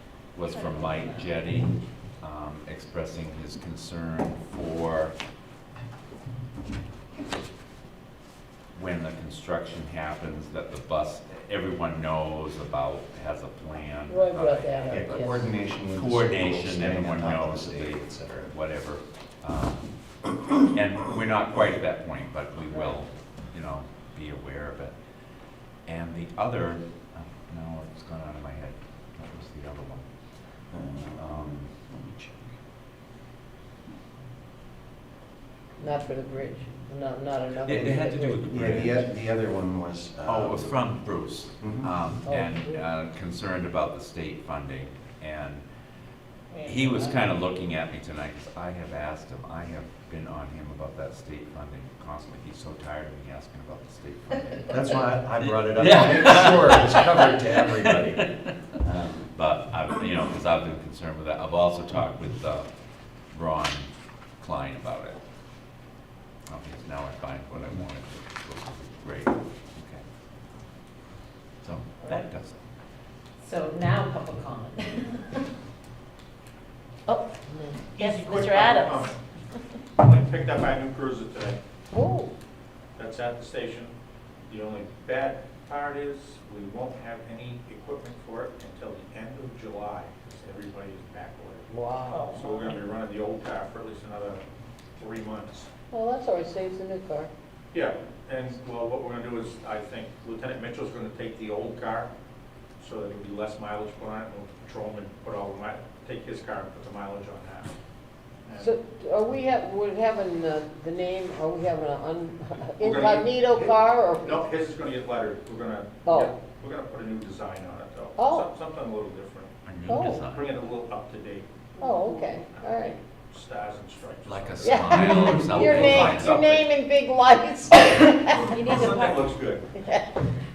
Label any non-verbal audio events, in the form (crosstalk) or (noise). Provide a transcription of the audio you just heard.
was from Mike Jetty um, expressing his concern for when the construction happens, that the bus, everyone knows about, has a plan. Roy brought that Yeah, up, yes. coordination with the school, Coordination, staying on everyone top of the knows state, the- et cetera. whatever. Um, And we're not quite at that point, but we will, you know, be aware of it. And the other, oh, no, it's gone out of my head. What was the other one? Um, Not for the bridge, not, not enough. It it had to do with the Yeah, the, bridge. oth- the other one was. uh, Oh, it was from Bruce, Mhm. um, Oh. and uh, concerned about the state funding. And he was kind of looking at me tonight, because I have asked him, I have been on him about that state funding constantly. He's so tired of me asking about the state funding. That's why I brought it up, Yeah. to make sure it was covered to (laughs) everybody. Um, But I've, you know, because I've been concerned with that. I've also talked with uh, Ron Klein about it. Oh, yes, now I find what I wanted, which was great, okay. So that does it. So now public comment. Oh, Yes, Quick Mr. Adams. comment. I picked up my new cruiser today, oh, that's at the station. The only bad part is, we won't have any equipment for it until the end of July, because everybody is back ordered. wow. Oh. So we're gonna be running the old car for at least another three months. Well, that's all right, saves the new car. Yeah, and, well, what we're gonna do is, I think Lieutenant Mitchell's gonna take the old car, so that it'll be less mileage put on it, and we'll patrol him and put all the mi, take his car and put the mileage on that. And- So are we have, we're having the, the name, are we having an (laughs) un- We're gonna- incognito car or? No, his is gonna get lettered, we're gonna, Oh. yeah, we're gonna put a new design on it though. Oh. Some- Something a little different, A Oh. new bring design, it a little up to date, Oh, okay, all right. stars and stripes. like (laughs) a Yeah. smile or something. Your find name, your something. name in big lights. (laughs) (laughs) You need to Something park, looks good.